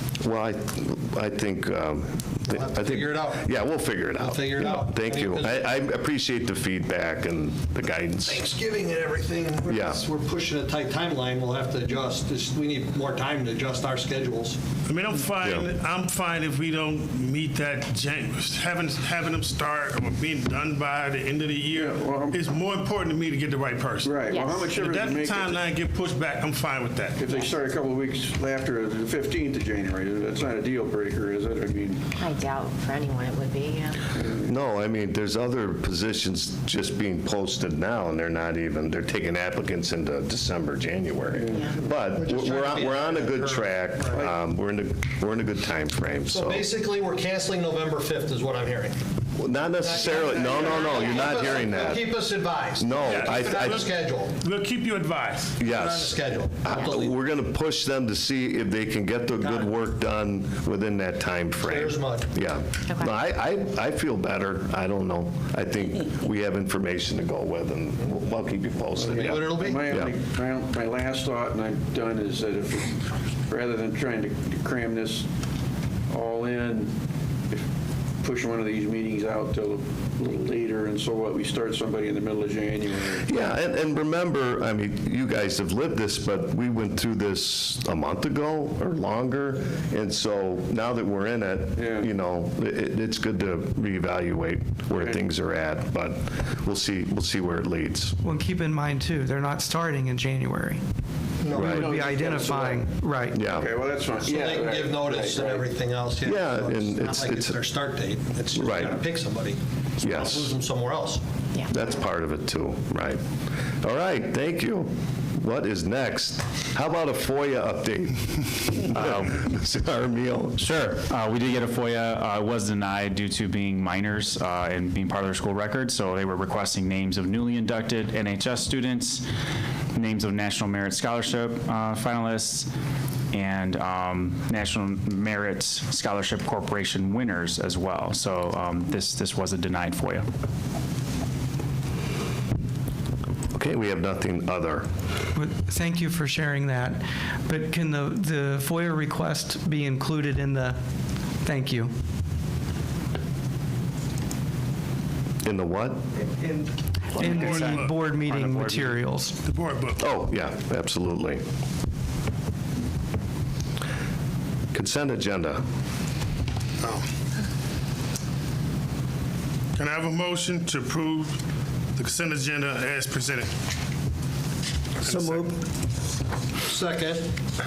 Well, I, I think, um, I have to think. figure it out. Yeah, we'll figure it out. figure it out. Thank you, I, I appreciate the feedback and the guidance. Thanksgiving and everything. we're Yeah. just- We're pushing a tight timeline, we'll have to adjust, Just- we need more time to adjust our schedules. I mean, I'm fine. Yeah. I'm fine if we don't meet that. Jan- having having them start or being done by the end of the year well, I'm- is more important to me to get the right person. Right, well, how much If difference that does it make if- timeline get pushed back, I'm fine with that. if they start a couple of weeks after the 15th of January? That's not a deal breaker, is it? I mean, I doubt for anyone it would be, yeah. No, I mean, there's other positions just being posted now, and they're not even, they're taking applicants into December, January. But just we're trying to on, be we're on a ahead of good the track, um, we're in a, we're in a good timeframe, So so. basically, we're canceling November 5th is what I'm hearing. Well, Not necessarily, no, no, no, you're not hearing that. Keep us advised. No, Yeah, I, Keep it on the I, schedule, Keep We'll keep you advised. it on the yes. schedule. I- We're going to push them to see if they can get the good work done within that timeframe. Clear as mud. Yeah. Okay. No, I, I, I feel better. I don't know. I think we have information to go with, and we'll- I'll keep you posted. Be yeah. What it'll be. my, Yeah. only- my own- my last thought, and I'm done, is that if, rather than trying to cram this all in, if- push one of these meetings out till a little later, and so what, we start somebody in the middle of January. Yeah, and, and remember, I mean, you guys have lived this, but we went through this a month ago or longer, and so now that we're in Yeah. it, you know, it, it's good to reevaluate where Okay. things are at, but we'll see, we'll see where it leads. Well, keep in mind too, they're not starting in January. Right. We'll be identifying, right. Okay, Yeah, well, that's fine. So Yeah, they can right, give notice right, and right. everything else. Yeah, So and It's it's- not like it's it's a- their start date, it's just Right. gotta pick somebody. Yes. Lose them somewhere else. that's part of it too, right. All right, thank you. What is next? How about a FOIA update? Um, Mr. Armiel? Sure. Uh, we did get a FOIA. Uh, it was denied due to being minors uh, and being part of their school record. So they were requesting names of newly inducted NHS students, names of National Merit Scholarship uh, finalists, and um, National Merit Scholarship Corporation winners as well. So um, this this was a denied FOIA. Okay, we have nothing other. But Thank you for sharing that. But can the, the FOIA request be included in the, thank you? In the what? In the board meeting materials. The board book. Oh, yeah, absolutely. Consent agenda. Can I have a motion to approve the consent agenda as presented? Second,